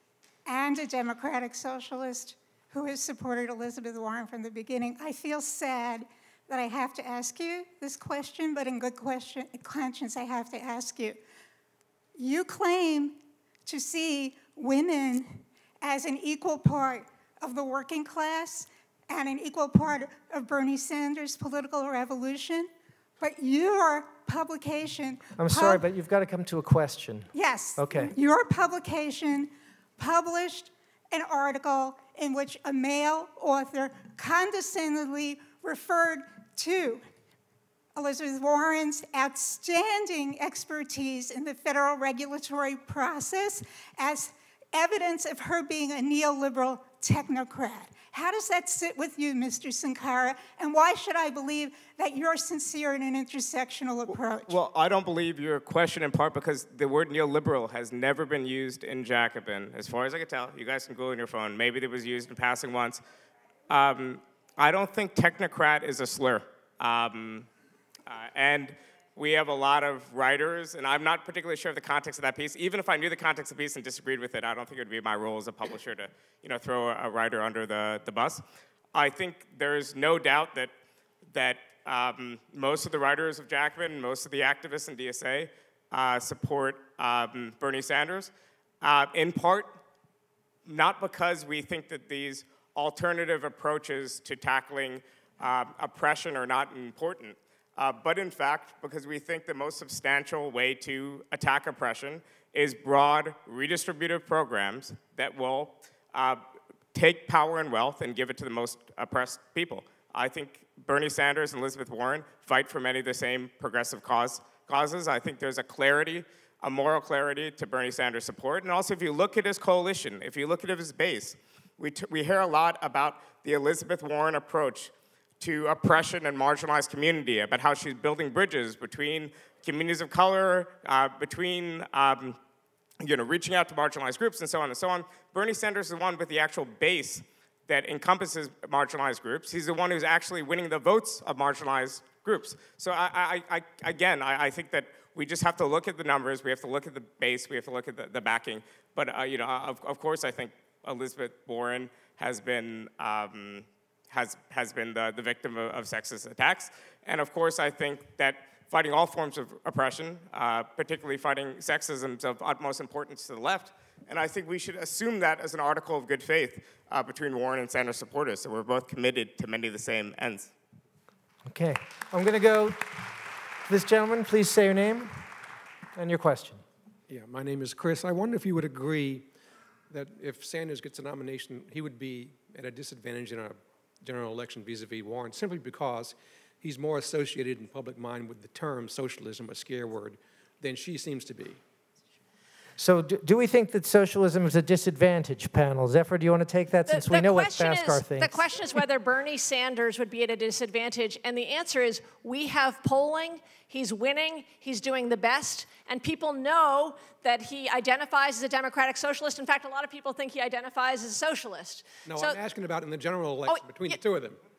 and a democratic socialist who has supported Elizabeth Warren from the beginning, I feel sad that I have to ask you this question, but in good question, conscience, I have to ask you. You claim to see women as an equal part of the working class and an equal part of Bernie Sanders' political revolution. But your publication. I'm sorry, but you've got to come to a question. Yes. Okay. Your publication published an article in which a male author condescendingly referred to Elizabeth Warren's outstanding expertise in the federal regulatory process as evidence of her being a neoliberal technocrat. How does that sit with you, Mr. Sunkara? And why should I believe that you're sincere in an intersectional approach? Well, I don't believe your question in part because the word neoliberal has never been used in Jacobin, as far as I can tell. You guys can Google on your phone. Maybe it was used in passing once. Um, I don't think technocrat is a slur. Um, uh, and we have a lot of writers, and I'm not particularly sure of the context of that piece. Even if I knew the context of the piece and disagreed with it, I don't think it would be my role as a publisher to, you know, throw a writer under the, the bus. I think there's no doubt that, that um, most of the writers of Jacobin, most of the activists in DSA uh, support um, Bernie Sanders, uh, in part not because we think that these alternative approaches to tackling uh, oppression are not important, uh, but in fact, because we think the most substantial way to attack oppression is broad redistributive programs that will uh, take power and wealth and give it to the most oppressed people. I think Bernie Sanders and Elizabeth Warren fight for many of the same progressive cause, causes. I think there's a clarity, a moral clarity to Bernie Sanders' support. And also, if you look at his coalition, if you look at his base, we, we hear a lot about the Elizabeth Warren approach to oppression and marginalized community, about how she's building bridges between communities of color, uh, between um, you know, reaching out to marginalized groups and so on and so on. Bernie Sanders is the one with the actual base that encompasses marginalized groups. He's the one who's actually winning the votes of marginalized groups. So I, I, I again, I, I, think that we just have to look at the numbers. We have to look at the base. We have to look at the, the backing. But uh, you know, of, of course, I think Elizabeth Warren has been um, has has been the, the victim of, of sexist attacks. And of course, I think that fighting all forms of oppression, uh, particularly fighting sexism, is of utmost importance to the left. And I think we should assume that as an article of good faith uh, between Warren and Sanders supporters, that we're both committed to many of the same ends. Okay, I'm going to go this gentleman. Please say your name and your question. Yeah, my name is Chris. I wonder if you would agree that if Sanders gets a nomination, he would be at a disadvantage in a general election vis-a-vis Warren, simply because he's more associated in public mind with the term socialism, a scare word, than she seems to be. So do, do, we think that socialism is a disadvantage, panel? Zephyr, do you want to take that the, since we know what Bhaskar is, thinks? The question is whether Bernie Sanders would be at a disadvantage, and the answer is we have polling, he's winning, he's doing the best, and people know that he identifies as a democratic socialist. In fact, a lot of people think he identifies as a socialist. No, so, I'm asking about in the general election oh, between yeah, the two of them.